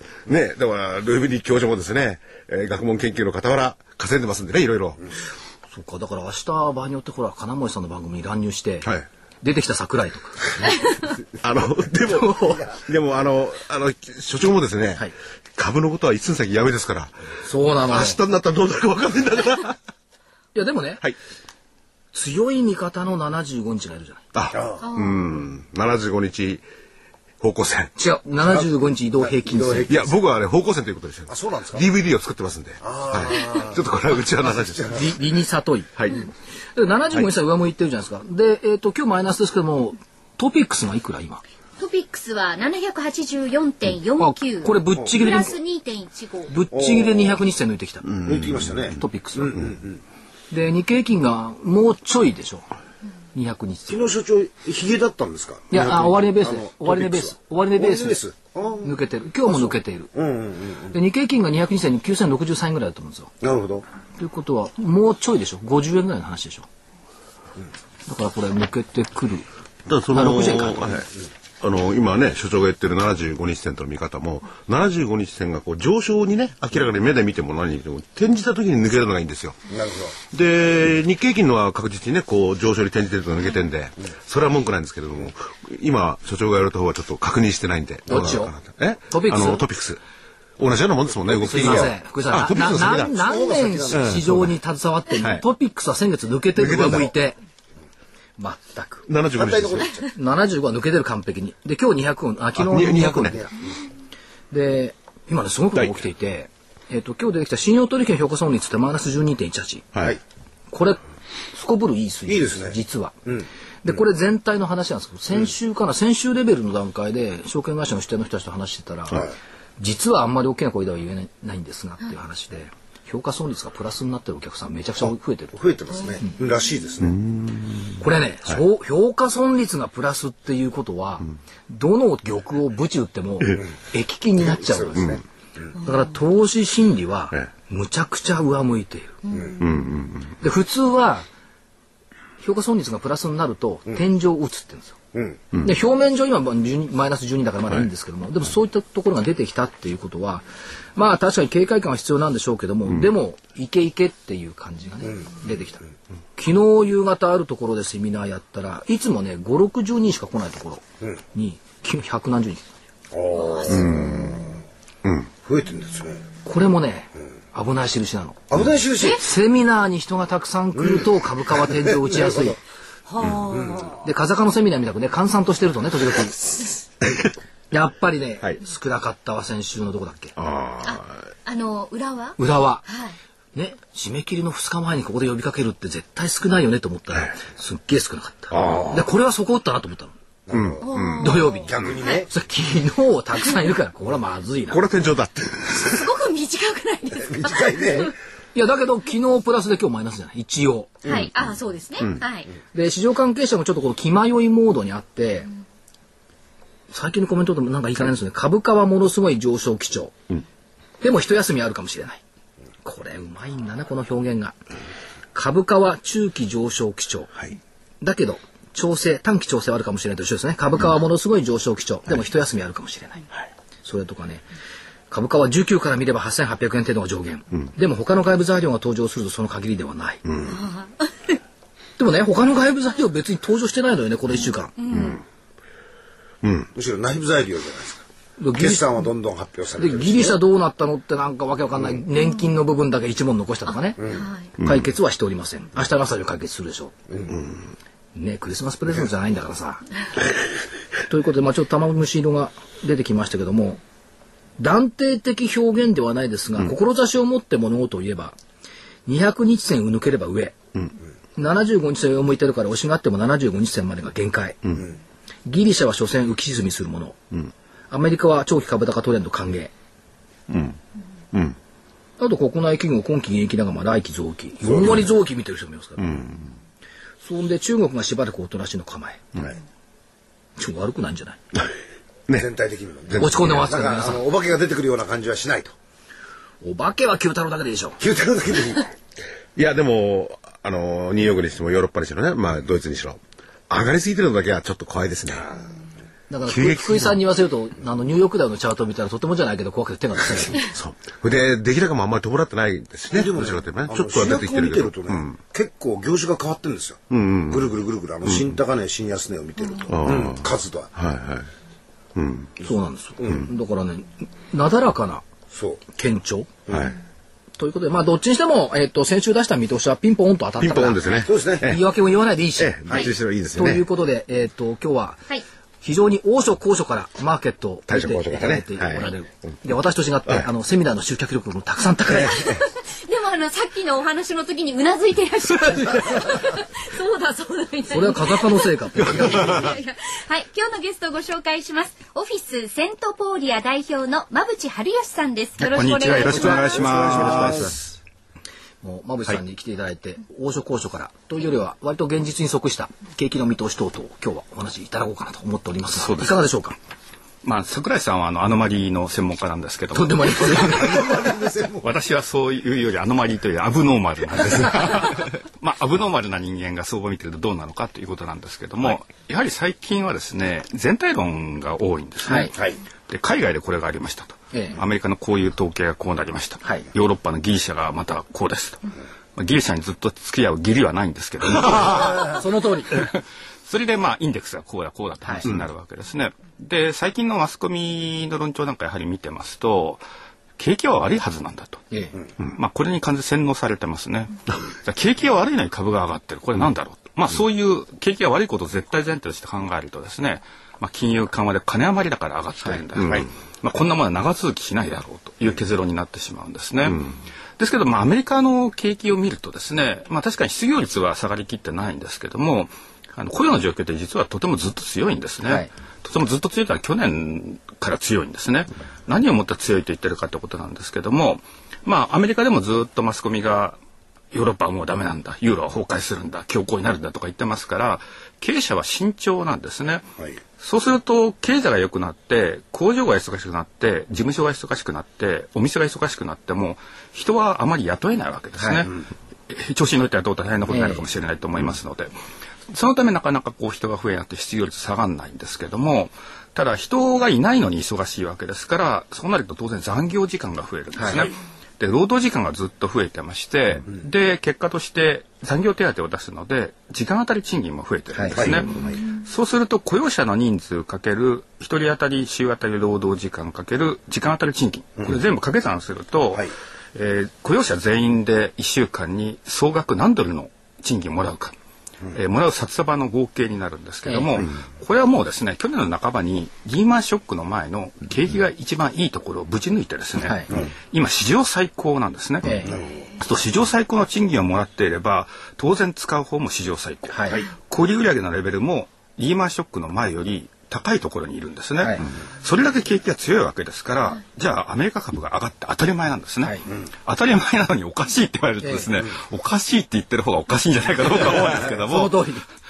ね、だからルーブリ教授もですね、えー学問研究の傍ら稼いでますんでね、いろいろ。そっかだから明日場合によってほら金森さんの番組に乱入して、はい出てきた桜井とか あの、でも、でも、あの、あの、所長もですね、はい。株のことはいつの先やめですから、そうなのよ。明日になったらどうなるか分かんないんだから。いやでもね、はい。強い味方の75日がいるじゃない。あ、うん、75日方向線。違う。75日移動平均線。いや、僕はあれ方向線ということです。よ。あそうなんですか？DVD を作ってますんで。はい。ちょっとこれはうちは70です。リリニサトイ、はい。で75日線上向いてるじゃないですか。で、えー、と今日マイナスですけどもトピックスがいくら今？トピックスはあ784.49これぶっちぎりでプラス2.15ぶっちぎりで200日線抜いてきた、抜いてきましたね。トピックスは、で日経平均がもうちょいでしょ200日。線昨日所長ヒゲだったんですか？いやあ終値ベース終値ベース。終値ベース抜けてる。今日も抜けている、う。んうんうんで日経平均が200日線に9063円ぐらいだと思うんですよ。なるほど。ということはもうちょいでしょ？50円ぐらいの話でしょ、だからこれ抜けてくる。だからその、あ60円か。はいあの、今ね、所長が言ってる75日線との見方も、75日線がこう上昇にね、明らかに目で見ても何見ても、転じた時に抜けるのがいいんですよ。なるほで、日経平均のは確実にね、こう上昇に転じてると抜けてんで、それは文句ないんですけれども、今、所長が言われた方はちょっと確認してないんで。どっちを？うなのかなえ？トピックス？あの、トピックス。同じようなもんですもんね、動き的にはすいません福井さん。何年市場に携わってトピックスは先月抜けてる上向いて全く。75反対の日ですねこと言っちゃう75は抜けてる完璧に。で今日200あ昨日あ200 200抜けたで。今ねすごくことが起きていて、えっと今日出てきた信用取引の評価損率ってマイナス12.18はい。これすこぶるいい水準いいですね。実は、でこれ全体の話なんですけど先週かな、先週レベルの段階で証券会社の支店の人たちと話してたら、はい。実はあんまり大きな声では言えないないんですがっていう話で、評価損率がプラスになってるお客さんめちゃくちゃ増えてる。増えてますね。らしいですね。これね、評評価損率がプラスっていうことは、どの玉をブチ打っても益金になっちゃうんですね。だから投資心理はえむちゃくちゃ上向いている。で普通は評価損率がプラスになると天井を打つって言うんですよ。で表面上今まあ12マイナス12だからまだいいんですけども、でもそういったところが出てきたっていうことはまあ確かに警戒感は必要なんでしょうけども、でもいけいけっていう感じがね、出てきた、昨日夕方あるところでセミナーやったらいつもね560人しか来ないところに、百何十人増えてるんですね。これもね、危ない印なの。危ない印。セミナーに人がたくさん来ると株価は天井打ちやすい。で、風上のセミナーみたくね、閑散としてるとね、時々。やっぱりね、はい少なかったわ、先週のどこだっけ。あの裏は？浦和。はいね、締め切りの2日前にここで呼びかけるって絶対少ないよねと思ったら、すっげえ少なかった。で、これはそこ打ったなと思ったの。土曜日に。逆にね。昨日たくさんいるから、これはまずいな。これは天井だって。すごく短くないですか？短いね。いや、だけど昨日プラスで今日マイナスじゃない？一応。はい。あそうですね、はい。で市場関係者もちょっとこの気迷いモードにあって、最近のコメントでもなんかいいかないですね。株価はものすごい上昇基調、でも一休みあるかもしれない。これうまいんだなこの表現が。株価は中期上昇基調、はい。だけど調整短期調整はあるかもしれないと一緒ですね。株価はものすごい上昇基調、でも一休みあるかもしれない、それとかね株価は19から見れば8800円程度が上限、でも他の外部材料が登場するとその限りではない、でもね他の外部材料別に登場してないのよねこの1週間、むしろ内部材料じゃないですか。でギリ決算はどんどん発表されてる。しでギリシャどうなったのってなんかわけわかんない、年金の部分だけ一問残したとかね、解決はしておりません。明日の朝には解決するでしょう、ねクリスマスプレゼントじゃないんだからさ。ということで、まあ、ちょっと玉虫色が出てきましたけども断定的表現ではないですが、志を持って物事を言えば200日線を抜ければ上、75日線を向いてるから押しがあっても75日線までが限界、ギリシャは所詮浮き沈みするもの、アメリカは長期株高トレンド歓迎、あと国内企業今期現役だがまあ来期増期。4割増期見てる人もいますから、そんで中国がしばらくおとなしいの構え。はい。ちょっと悪くないんじゃない？全体的にもね。落ち込んでますから皆さんかあのお化けが出てくるような感じはしないと。お化けは九太郎だけでいいでしょ聞いてるだけでいい。いや、でも、あの、ニューヨークにしてもヨーロッパにしろね、まあ、ドイツにしろ。上がりすぎてるのだけはちょっと怖いですね。だから福井さんに言わせるとあのニューヨークダウのチャートを見たらとてもじゃないけど怖くて手が出せないそう。で、出来高もあんまり伴ってないですしね。どちらかというとね。ちょっとは出てきてるけど。主役を見てるとね、結構業種が変わってるんですよ。ぐるぐるぐるぐるあの新高値、新安値を見てると、うん数とははいはい。そうなんですよ、だからねなだらかなそう。堅調はい。ということでまあどっちにしても、えっと先週出した見通しはピンポーンと当たったピンポンですね。そうですね。言い訳も言わないでいいし、ええ、どっちにしろいいですよというね。ことで、えっ、と、今日は、はい非常に高所高所からマーケットを大所高所いからねただいておられる。で、私と違って、あの、セミナーの集客力もたくさん高い。でもあのさっきのお話の時にうなずいていらっしゃるそうだそうだみたいなそれは風化のせいかって。いやいやはい、今日のゲストをご紹介します。オフィスセントポーリア代表の馬淵春吉さんです。よろしくお願いします。よろしくお願いします。もう、馬淵さんに来ていただいて、大所高所から、というよりは、割と現実に即した景気の見通し等々を今日はお話しいただこうかなと思っておりますが。そうですいかがでしょうか？まあ桜井さんはあのアノマリーの専門家なんですけどもとんでもありません。私はそういうよりアノマリーというアブノーマルなんですが まあアブノーマルな人間が相場を見てるとどうなのかということなんですけども、やはり最近はですね全体論が多いんですね。はいはい。で海外でこれがありましたと、ええアメリカのこういう統計がこうなりました、はいヨーロッパのギリシャがまたこうですと、まあギリシャにずっと付き合う義理はないんですけども その通り。それでまあインデックスがこうだこうだって話になるわけですね。で最近のマスコミの論調なんかやはり見てますと景気は悪いはずなんだと。ええうんまあこれに完全に洗脳されてますね。景気が悪いのに株が上がってるこれなんだろうと。まあそういう景気が悪いことを絶対前提として考えるとですね、まあ金融緩和で金余りだから上がってるんだ。まあこんなものは長続きしないだろうという結論になってしまうんですね。ですけど、まあアメリカの景気を見るとですね、まあ確かに失業率は下がりきってないんですけども、あの雇用の状況って実はとてもずっと強いんですね。はいとてもずっと強いのは去年から強いんですね。何をもって強いと言ってるかってことなんですけども、まあアメリカでもずっとマスコミがヨーロッパはもうダメなんだ、ユーロは崩壊するんだ、強硬になるんだとか言ってますから、経営者は慎重なんですね。はい。そうすると経済が良くなって工場が忙しくなって事務所が忙しくなってお店が忙しくなっても人はあまり雇えないわけですね。え調子に乗ってはどう大変なことになるかもしれないと思いますので、そのためなかなかこう人が増えなくて失業率下がんないんですけども、ただ人がいないのに忙しいわけですから、そうなると当然残業時間が増えるんですね。はいで労働時間がずっと増えてまして、うん、で結果として残業手当を出すので時間当たり賃金も増えてるんですね、はいはい、そうすると雇用者の人数かける1人当たり週当たり労働時間かける時間当たり賃金。これ全部掛け算すると、はい、えー、雇用者全員で1週間に総額何ドルの賃金もらうかえー、もらう札束の合計になるんですけども、えー、これはもうですね去年の半ばにリーマンショックの前の景気が一番いいところをぶち抜いてですね、はい、今史上最高なんですね。えー、と史上最高の賃金をもらっていれば当然使う方も史上最高、はい、小売売上のレベルもリーマンショックの前より高いところにいるんですね、はい、それだけ景気が強いわけですから、じゃあアメリカ株が上がって当たり前なんですね、はい、当たり前なのにおかしいって言われるとですね、えー、おかしいって言ってる方がおかしいんじゃないかどうか思うんですけども。その通り。